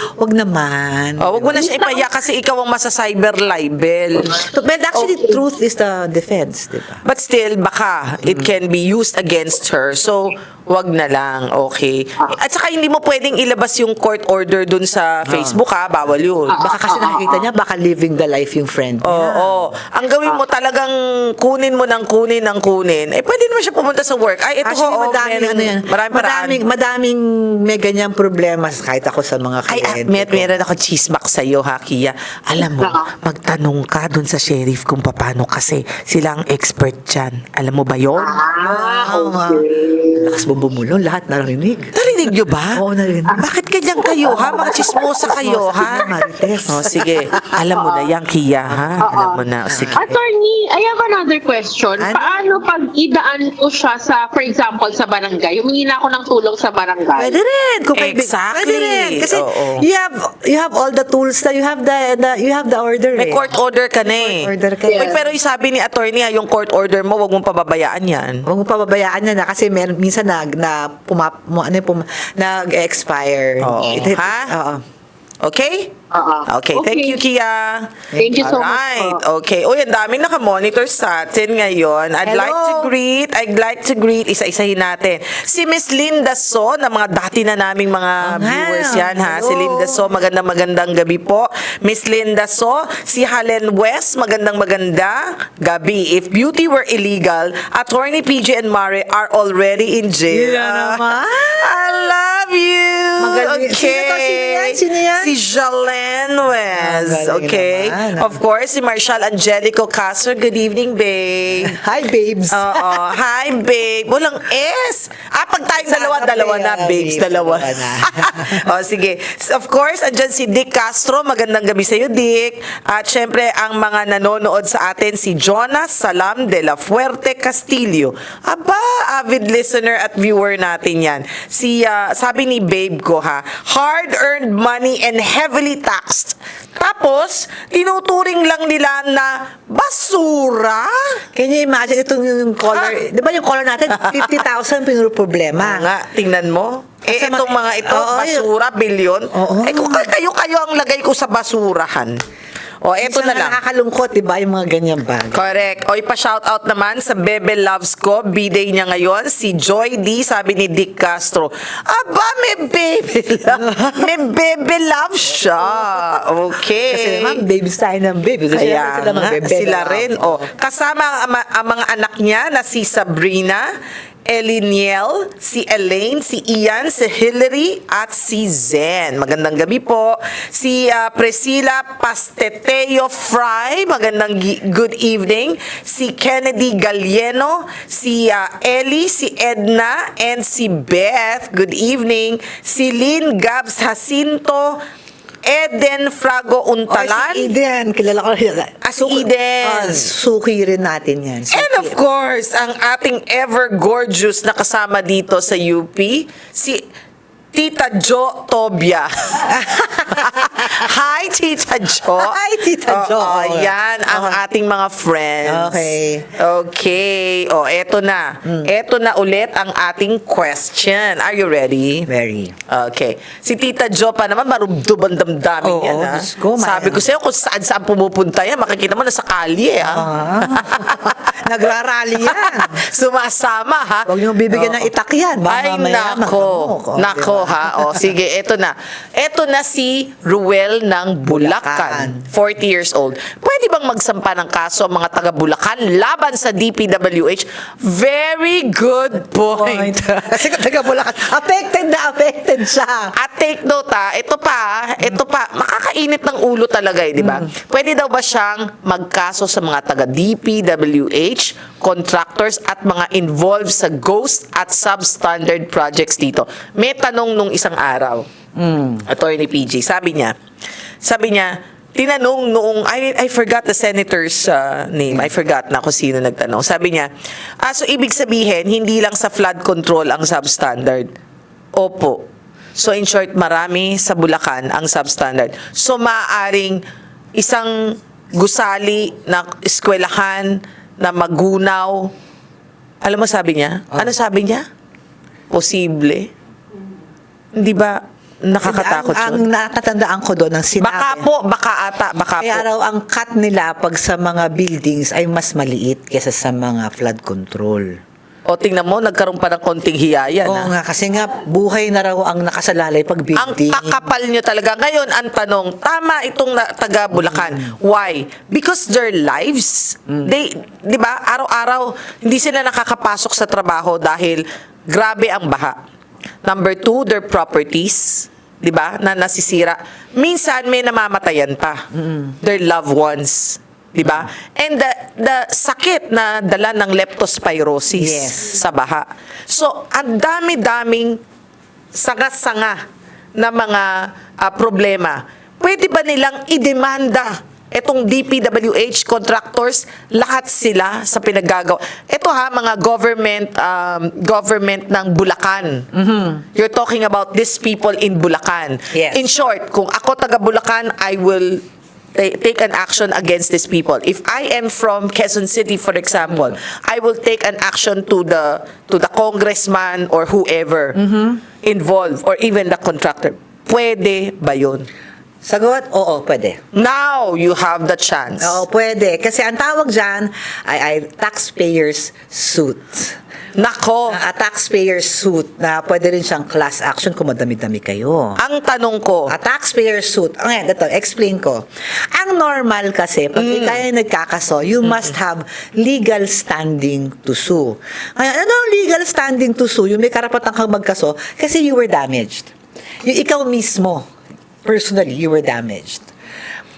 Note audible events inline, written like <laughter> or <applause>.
wag naman. Oh, wag mo na siya ipaya kasi ikaw ang masa-cyber libel. But actually, truth is the defense, di ba? But still, baka it can be used against her. So, wag na lang, okay? At saka hindi mo pwedeng ilabas yung court order dun sa Facebook ha, bawal yun. Baka kasi nakikita niya, baka living the life yung friend niya. Oo. Ang gawin mo talagang kunin mo ng kunin ng kunin. Eh, pwede naman siya pumunta sa work. Ay, ito Actually, ho, oh, madaming, meron- ano yan, maraming paraan. madaming, madaming may ganyang problema kahit ako sa mga Ay, ah, kliyente mer ko. meron ako chismak sa iyo, ha, Kia. Alam mo, Ah. magtanong ka dun sa sheriff kung paano kasi sila ang expert dyan. Alam mo ba yon? ah, Oo okay. Lakas mo bumulong, lahat narinig. Narinig nyo ba? Oo, narinig. Bakit ganyan kayo, ha? Mga chismosa kayo, ha? Marites. Oh, sige. Alam mo na yan, Kia, ha? Alam mo na. O, Sige. Attorney, I have another question. Ano? Paano pag idaan ko siya sa, for example, sa barangay? Humingi na ako ng tulong sa barangay. Pwede rin. Kung Exactly. Pwede rin. Kasi Oo. you have you have all the tools na you have the, the you have the order May eh. court order ka na eh. Court order ka. Uy, pero yung sabi ni attorney, ha, yung court order mo, wag mong pababayaan yan. Huwag mo pababayaan na na kasi mer minsan nag na puma, mo, ano, pum, nag-expire. Oo. It- it- Ha? Oo. Okay? Oo. Okay, thank Okay. you, Kia. Thank you so much Alright, okay. Uy, ang daming nakamonitor sa atin ngayon. I'd Hello. like to greet, I'd like to greet, isa-isahin natin. Si Miss Linda So, na mga dati na naming mga Oh, viewers hi. yan, ha? Si Hello. Linda So, magandang magandang gabi po. Miss Linda So, si Helen West, magandang maganda gabi. If beauty were illegal, Attorney PJ and Mare are already in jail. Na naman. <laughs> Galing. Okay. Sino to? Sino yan? Sino yan? Si Jalen Wes. Ang galing okay. naman. Of course, si Marshall Angelico Castro. Good evening, babe. Hi, babes. Oo. Hi, babe. Walang S. Ah, pag tayong Sana dalawa, dalawa na, babes. Dalawa. dalawa na. o, sige. Of course, andyan si Dick Castro. Magandang gabi sa'yo, Dick. At syempre, ang mga nanonood sa atin, si Jonas Salam de la Fuerte Castillo. Aba, avid listener at viewer natin yan. Si, ah, sabi ni babe ko ha, hard-earned money and heavily taxed. Tapos, tinuturing lang nila na basura. Can you imagine itong yung color? Ah. Di ba yung color natin, <laughs> 50,000 pinuro problema. Oo nga, tingnan mo. Eh, Kasi itong mga- ito, Oo, basura, bilyon. Oo. Eh, kung kayo-kayo ang lagay ko sa basurahan. O, eto na lang. Nakakalungkot, di ba, yung mga ganyan bagay. Correct. O, ipa-shoutout naman sa Bebe Loves ko. B-day niya ngayon. Si Joy D, sabi ni Dick Castro. Aba, may Bebe Love. <laughs> may Bebe Love siya. Okay. Kasi naman, babies tayo ng babies. Kasi Kaya sila nga, magbebebe sila rin. Oh. Kasama ang, ama- ang mga anak niya na si Sabrina, Eliniel, si Elaine, si Ian, si Hillary, at si Zen. Magandang gabi po. Si ah, Priscilla Pasteteo Fry, magandang good evening. Si Kennedy Galieno, si ah, Ellie, si Edna, and si Beth, good evening. Si Lynn Gabs Jacinto, Eden Frago Untalan. Oh, si Eden, kilala ko rin. Ah, si Eden. Ah, suki rin natin yan. Suki. And of course, ang ating ever gorgeous na kasama dito sa UP, si Tita Jo Tobia. <laughs> Hi, Tita Jo. Hi, Tita Jo. Oo, yan ang Okay. ating mga friends. Okay. Okay. O, eto na. Eto na ulit ang ating question. Are you ready? Very. Okay. Si Tita Jo pa naman, marumdum ang damdamin Oo, yan. Diyos ko, Sabi ko sa'yo, kung saan saan pumupunta yan, makikita mo nasa kalye. Ha? Ah. <laughs> Nagrarally yan. <laughs> Sumasama ha. Huwag niyong bibigyan ng itak yan. Baka Ay, nako. oh, Nako? Ha. O, sige, eto na. Eto na si Ruel ng Bulacan. 40 years old. Pwede bang magsampa ng kaso ang mga taga Bulacan laban sa DPWH? Very good point. <laughs> Kasi taga Bulacan, affected na affected siya. At take note ha, ito pa, ito pa, makakainit ng ulo talaga eh, di ba? Pwede daw ba siyang magkaso sa mga taga DPWH, contractors at mga involved sa ghost at substandard projects dito? May tanong nung isang araw. Attorney PG, sabi niya, sabi niya, tinanong noong, I, I forgot the senator's uh, name. I forgot na kung sino nagtanong. Sabi niya, ah, so ibig sabihin, hindi lang sa flood control ang substandard. Opo. So in short, marami sa Bulacan ang substandard. So maaaring isang gusali na eskwelahan na magunaw. Alam mo sabi niya? Ano sabi niya? Posible. Hindi ba nakakatakot ang, ang yun? natatandaan ko doon, ang sinabi. Baka po, baka ata, baka Kaya po. raw ang cut nila pag sa mga buildings ay mas maliit kaysa sa mga flood control. O tingnan mo, nagkaroon pa ng konting hiyayan. Oo ah. nga, kasi nga buhay na raw ang nakasalalay pag Ang building. kakapal nyo talaga. Ngayon, ang tanong, tama itong na, taga Bulacan. Why? Because their lives, they, di ba, araw-araw, hindi sila nakakapasok sa trabaho dahil grabe ang baha. Number two, their properties, di ba, na nasisira. Minsan, may namamatayan pa. Their loved ones. Di ba? And the, the sakit na dala ng leptospirosis Yes. sa baha. So, ang dami-daming sanga-sanga na mga ah, problema, pwede ba nilang idemanda etong DPWH contractors, lahat sila sa pinaggagawa. Ito ha, mga government um, government ng Bulacan. You're talking about these people in Bulacan. Yes. In short, kung ako taga Bulacan, I will take an action against these people. If I am from Quezon City, for example, I will take an action to the to the congressman or whoever involved or even the contractor. Pwede ba yun? Sagot, oo, pwede. Now you have the chance. Oo, pwede. Kasi ang tawag dyan ay, ay taxpayer's suit. Nako, A taxpayer's suit na pwede rin siyang class action kung madami-dami kayo. ang tanong ko, A taxpayer suit. Okay, ito, explain ko. Ang normal kasi, pag Mm. ay nagkakaso, you must have legal standing to sue. Ngayon, ano ang legal standing to sue? Yung may karapatan kang magkaso kasi you were damaged. yung ikaw mismo, personally, you were damaged.